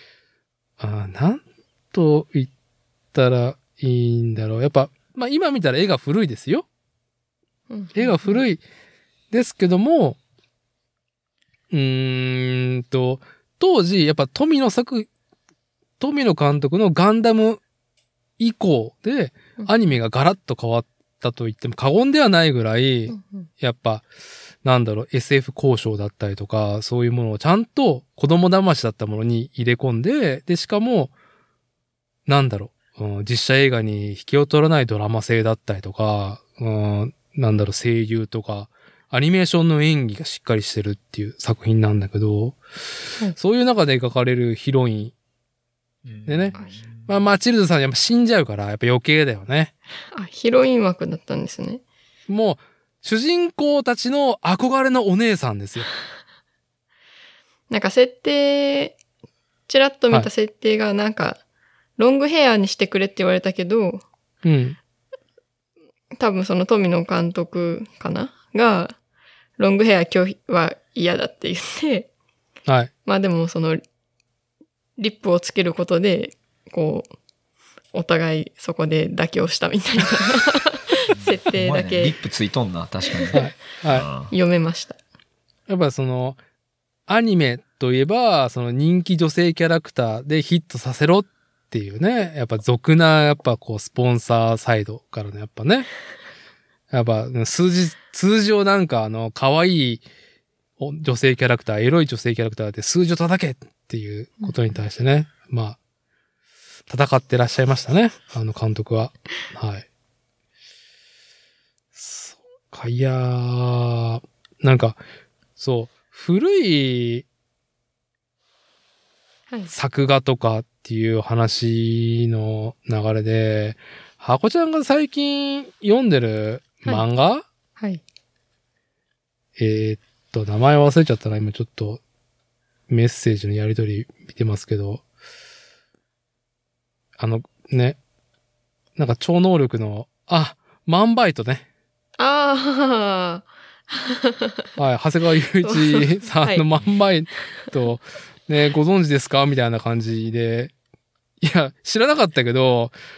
あーなんと言ったらいいんだろう。やっぱ、まあ今見たら絵が古いですよ。うん絵が古いですけども、うーんと、当時、やっぱ富野作、富野監督のガンダム以降でう、んアニメがガラッと変わったと言っても過言ではないぐらい、うんうんやっぱ、なんだろう、SF 交渉だったりとか、そういうものをちゃんと子供騙しだったものに入れ込んで、で、しかも、なんだろう、うん実写映画に引きを取らないドラマ性だったりとか、うんなんだろう、声優とか、アニメーションの演技がしっかりしてるっていう作品なんだけど、はいそういう中で描かれるヒロイン、でねまあ、マチルドさんやっぱ死んじゃうから、やっぱ余計だよね。あ、ヒロイン枠だったんですね。もう、主人公たちの憧れのお姉さんですよ。なんか設定、ちらっと見はた設定がなんか、ロングヘアにしてくれって言われたけど、うん。多分その富野監督かなが、ロングヘア拒否は嫌だって言って、はい。まあでもその、リップをつけることで、こう、お互いそこで妥協したみたいな 設定だリけップついとんな確かに、はい。読めました。やっぱその、アニメといえば、その人気女性キャラクターでヒットさせろっていうね、やっぱ俗な、やっぱこう、スポンサーサイドからのやっぱね、やっぱ数字、数字をなんかあの、可愛いお女性キャラクター、エロい女性キャラクターで数字を叩けっていうことに対してね、まあ、戦ってらっしゃいましたね、あの監督は。はい。そっか、いやー、なんか、そう、古いはい。作画とかっていう話の流れで、ハコちゃんが最近読んでる漫画、はい。えーっと、名前忘れちゃったな、今ちょっとメッセージのやりとり見てますけど、あのね、なんか超能力の、あ、マンバイトね。ああ、はい、長谷川雄一さんのまんまいと、ね、ご存知ですかみたいな感じで、いや、知らなかったけど、